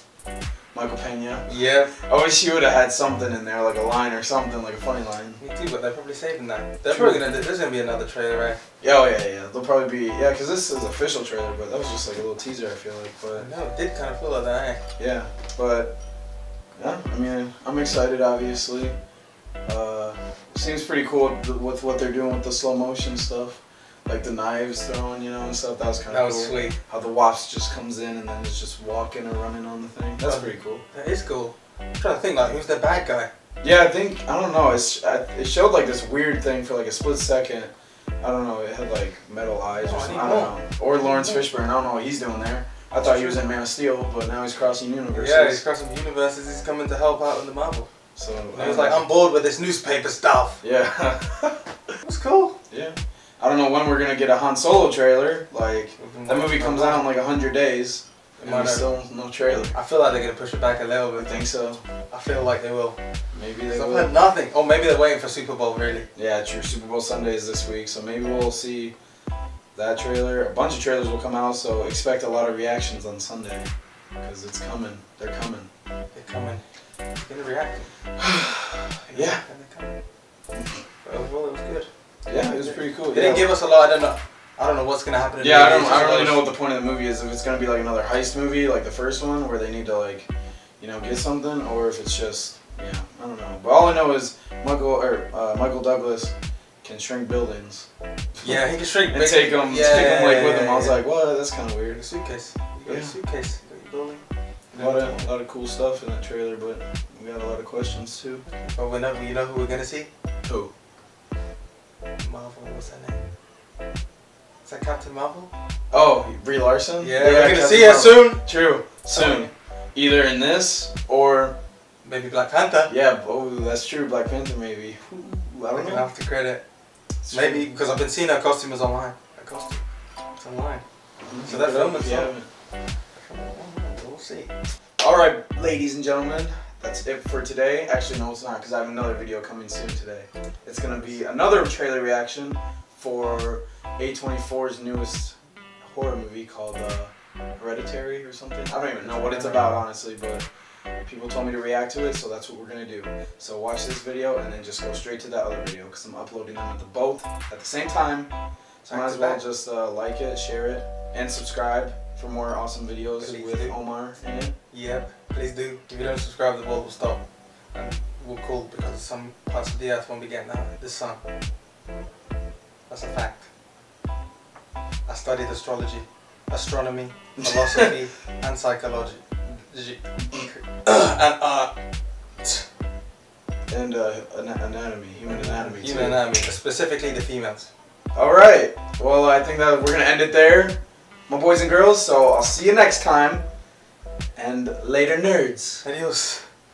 Michael Pena. Yeah. I wish he would have had something in there, like a line or something, like a funny line. Me too, but they're probably saving that. They're probably gonna. There's gonna be another trailer, right? Yeah, oh yeah, yeah. They'll probably be yeah, because this is official trailer, but that was just like a little teaser. I feel like, but no, it did kind of feel like that. Eh? Yeah, but yeah, I mean, I'm excited. Obviously, uh, seems pretty cool with what they're doing with the slow motion stuff like the knives thrown, you know, and stuff. That was kind of that was cool. sweet. How the wasp just comes in and then is just walking and running on the thing. That's um, pretty cool. That is cool. I'm trying to think like who's the bad guy. Yeah, I think I don't know. It's it showed like this weird thing for like a split second. I don't know. It had like metal eyes or oh, something. I don't know. Or Laurence Fishburne. I don't know what he's doing there. I thought he was in Man of Steel, but now he's crossing universes. Yeah, he's crossing universes. He's coming to help out in the Marvel. So he was like, I'm bored with this newspaper stuff. Yeah. it was cool. Yeah. I don't know when we're gonna get a Han Solo trailer. Like that movie comes out in like hundred days. And still no trailer. I feel like they're gonna push it back a little bit. I think so. I feel like they will. Maybe they will. nothing. Oh, maybe they're waiting for Super Bowl, really. Yeah, true. Super Bowl Sunday is this week, so maybe we'll see that trailer. A bunch of trailers will come out, so expect a lot of reactions on Sunday. Because it's coming. They're coming. They're coming. They're gonna react. yeah. Well, pretty cool. They yeah. didn't give us a lot. I don't know. I don't know what's gonna happen. yeah, I don't. I don't really know what the point of the movie is. If it's gonna be like another heist movie, like the first one, where they need to like, you know, get something, or if it's just, yeah, I don't know. But all I know is Michael or uh, Michael Douglas can shrink buildings. Yeah, he can shrink and take them, yeah, take them like with him. I was like, what? That's kind of weird. A suitcase. You got yeah. a suitcase. You got your building. A lot of, a lot of cool stuff in that trailer, but we got a lot of questions too. But whenever you know who we're gonna see? Who? Is that Captain Marvel? Oh, Brie Larson. Yeah, we're gonna Captain see her soon. True, soon. Either in this or Maybe Black Panther. yeah. Oh, that's true. Black Panther maybe. Ooh, I don't know. after credit. It's Maybe because I've been seeing her costume is online. Her costume. It's online. Mm-hmm. So Look that film is you We'll see. All right, ladies and gentlemen, that's it for today. Actually, no, it's not, because I have another video coming soon today. It's gonna be another trailer reaction for A24's newest horror movie called uh, Hereditary or something. I don't even know what it's about, honestly, but people told me to react to it, so that's what we're gonna do. So watch this video and then just go straight to that other video, because I'm uploading them at the both at the same time. So might as well just uh, like it, share it, and subscribe for more awesome videos Please with do. Omar in it. Yep, please do. If you don't subscribe, the world will stop. And we'll cool because some parts of the earth won't be getting out the sun. That's a fact. I studied astrology, astronomy, philosophy, and psychology. And art. And uh, ana- anatomy, human anatomy. too. Human anatomy, specifically the females. All right. Well, I think that we're gonna end it there, my boys and girls. So I'll see you next time, and later, nerds. Adios.